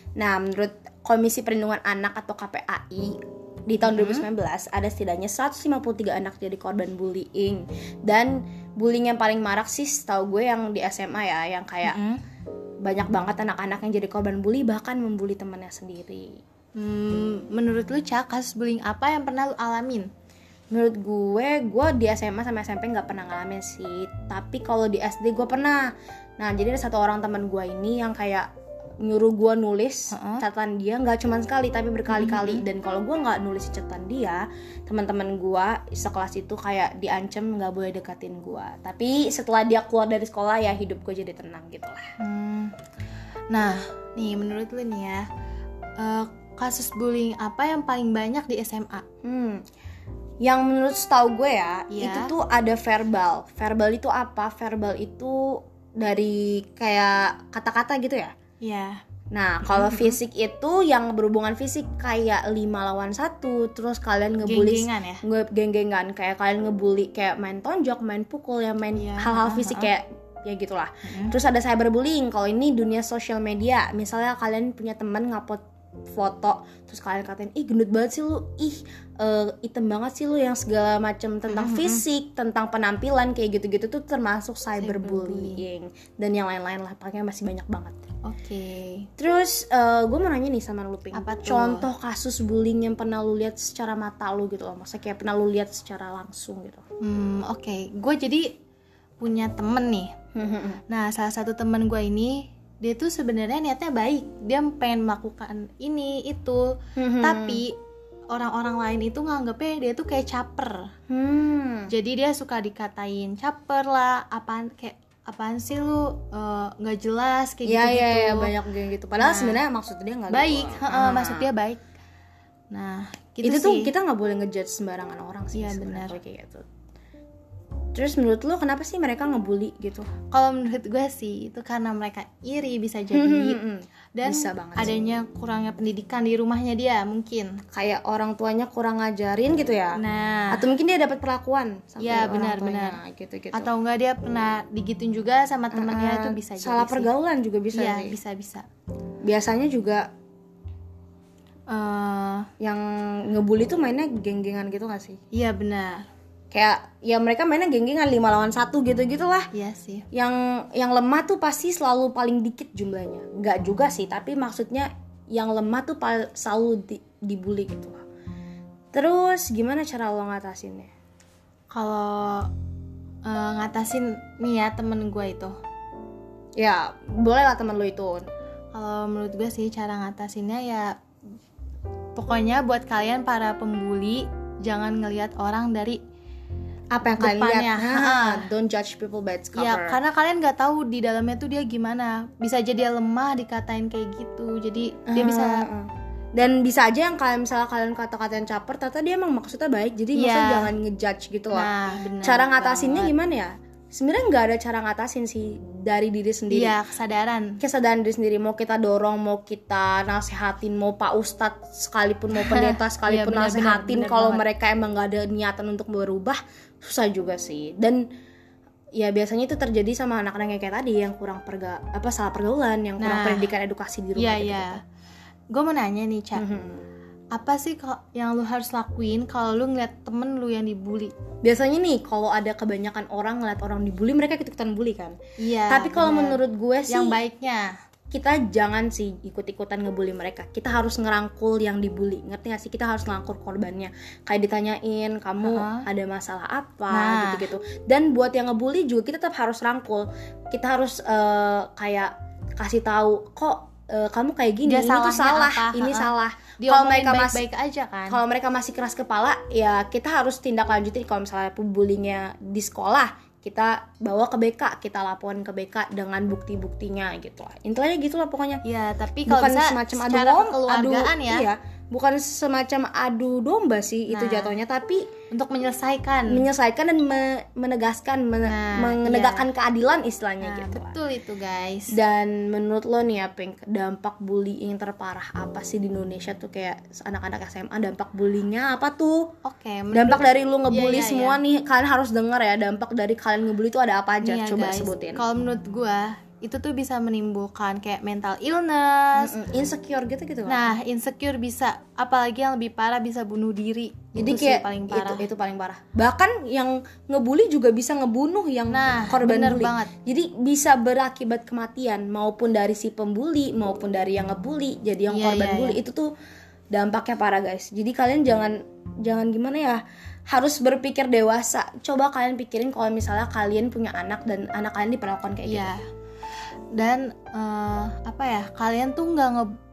Nah, menurut Komisi Perlindungan Anak atau KPAI di tahun 2019 ada setidaknya 153 anak jadi korban bullying dan bullying yang paling marak sih setahu gue yang di SMA ya yang kayak Mm-mm. banyak banget anak-anak yang jadi korban bully bahkan membuli temannya sendiri Hmm, menurut lu Cak, kasus bullying apa yang pernah lu alamin? menurut gue gue di SMA sama SMP nggak pernah ngalamin sih tapi kalau di SD gue pernah nah jadi ada satu orang teman gue ini yang kayak nyuruh gue nulis Heeh. catatan dia nggak cuman sekali tapi berkali-kali dan kalau gue nggak nulis catatan dia teman-teman gue sekelas itu kayak diancam nggak boleh deketin gue tapi setelah dia keluar dari sekolah ya hidup gue jadi tenang gitu lah Hmm, Nah, nih menurut lu nih ya, eh, kasus bullying apa yang paling banyak di SMA? Hmm. Yang menurut setahu gue ya, Iya. itu tuh ada verbal. Verbal itu apa? Verbal itu dari kayak kata-kata gitu ya. Ya, Nah, kalau fisik itu yang berhubungan fisik kayak 5 lawan satu, terus kalian ngebully geng-gengan ya. nge geng-gengan kayak kalian ngebully kayak main tonjok, main pukul ya, main Iya, hal-hal fisik ha-ha. kayak ya gitulah. Mm-mm. Terus ada cyberbullying. Kalau ini dunia sosial media. Misalnya kalian punya teman ngupload foto terus kalian katain ih gendut banget sih lu ih eh, item banget sih lu yang segala macam tentang Mm-mm. fisik tentang penampilan kayak gitu-gitu tuh termasuk cyberbullying dan yang lain-lain lah pakai masih banyak banget Oke. terus gue mau nanya nih sama lu Pink Apa tuh? contoh kasus bullying yang pernah lu lihat secara mata lu gitu loh maksudnya kayak pernah lu lihat secara langsung gitu Hmm, oke. Gue jadi punya temen nih. Nah, salah satu temen gue ini dia tuh sebenarnya niatnya baik. Dia pengen melakukan ini itu, Hmm. tapi orang-orang lain itu nganggepnya dia tuh kayak caper. Hmm. Jadi dia suka dikatain caper lah, apaan kayak apaan sih lu eh, nggak jelas kayak ya gitu. ya ya banyak yang gitu Nah. padahal sebenarnya maksud dia nggak Baik, gitu. heeh, Nah. maksud dia baik. Nah, gitu itu tuh sih. kita nggak boleh ngejudge sembarangan orang sih Iya, sebenarnya benar. kalau kayak gitu terus menurut lo kenapa sih mereka ngebully gitu Kalau menurut gue sih itu karena mereka iri bisa jadi dan Bisa banget sih. adanya kurangnya pendidikan di rumahnya dia mungkin. kayak orang tuanya kurang ngajarin gitu ya Nah, atau mungkin dia dapat perlakuan sama Iya, orang benar, tuanya, gitu-gitu atau enggak dia pernah digituin juga sama temennya Eh, itu bisa jadi salah sih. pergaulan juga bisa iya sih. bisa bisa biasanya juga Eh, yang ngebully tuh mainnya geng-gengan gitu gak sih iya benar kayak ya mereka mainnya geng-gengan lima lawan satu gitu gitulah iya sih yang yang lemah tuh pasti selalu paling dikit jumlahnya nggak juga sih tapi maksudnya yang lemah tuh pal- selalu di, dibully gitu loh terus gimana cara lo ngatasinnya kalau eh, ngatasin nih ya temen gue itu ya boleh lah teman lo itu kalau menurut gue sih cara ngatasinnya ya pokoknya buat kalian para pembuli jangan ngelihat orang dari apa yang kalian lihat Depannya, Ha, ha. don't judge people by its cover ya karena kalian nggak tahu di dalamnya tuh dia gimana bisa jadi dia lemah dikatain kayak gitu jadi dia Ah, bisa Heeh. dan bisa aja yang kalian misalnya kalian kata-katain caper ternyata dia emang maksudnya baik jadi Iya. maksudnya jangan ngejudge gitu loh nah benar Iya, cara ngatasinnya banget. gimana ya sebenarnya nggak ada cara ngatasin sih dari diri sendiri iya kesadaran kesadaran diri sendiri mau kita dorong mau kita nasehatin mau pak ustadz sekalipun mau pendeta sekalipun Iya, benar, nasehatin benar, benar kalau banget. mereka emang nggak ada niatan untuk berubah susah juga sih dan ya biasanya itu terjadi sama anak-anak yang kayak tadi yang kurang perga apa salah pergaulan yang kurang Nah. pendidikan edukasi Iya di rumah gitu iya. Ya. Gue mau nanya nih Cak, Mhm. apa sih kal- yang lu harus lakuin kalau lu ngeliat temen lu yang dibully? biasanya nih kalau ada kebanyakan orang ngeliat orang dibully mereka ikut ikutan bully kan Iya. tapi kalau benar. menurut gue sih yang baiknya, kita jangan sih ikut-ikutan ngebully mereka. Kita harus ngerangkul yang dibully. Ngerti gak sih? Kita harus ngerangkul korbannya. Kayak ditanyain, kamu Heeh. ada masalah apa Nah. gitu-gitu. Dan buat yang ngebully juga kita tetap harus rangkul. Kita harus eh, kayak kasih tahu kok eh, kamu kayak gini, Dia ini tuh salahnya salah, apa? ini Heeh. salah. dia Kalau kalau mereka mereka masih- baik-baik aja kan? Kalau mereka masih keras kepala, ya kita harus tindak lanjutin kalau misalnya pembulinya di sekolah, kita bawa ke BK, kita laporan ke BK dengan bukti-buktinya gitu lah. Intinya gitu lah pokoknya Iya, tapi kalau bukan bisa semacam adu secara wong- kekeluargaan adu- ya. iya, bukan semacam adu domba sih itu Nah. jatuhnya tapi untuk menyelesaikan. menyelesaikan dan me- menegaskan men- Nah, menegakkan keadilan istilahnya Nah, gitu lah. betul itu guys. Dan menurut lo nih ya Pink, dampak bullying terparah apa sih di Indonesia tuh kayak anak-anak SMA dampak bullyingnya apa tuh? Oke, dampak dari lu Iya, ngebully iya, iya. semua nih, kalian harus dengar ya dampak dari kalian ngebully itu ada apa aja? Nih ya, Coba guys, sebutin. Kalau menurut gua itu tuh bisa menimbulkan kayak mental illness. Mm-mm, insecure gitu gitu kan. Nah, insecure bisa apalagi yang lebih parah bisa bunuh diri. Jadi Itu sih kayak paling parah. itu itu paling parah. Bahkan yang ngebully juga bisa ngebunuh yang Nah, korban bener bully. banget. Jadi bisa berakibat kematian maupun dari si pembuli maupun dari yang ngebully. Jadi yang Iya, korban iya, bully itu tuh dampaknya parah guys. Jadi kalian jangan jangan gimana ya harus berpikir dewasa. Coba kalian pikirin kalau misalnya kalian punya anak dan anak kalian diperlakukan kayak gitu. Iya. Dan eh, apa ya? Kalian tuh nggak nge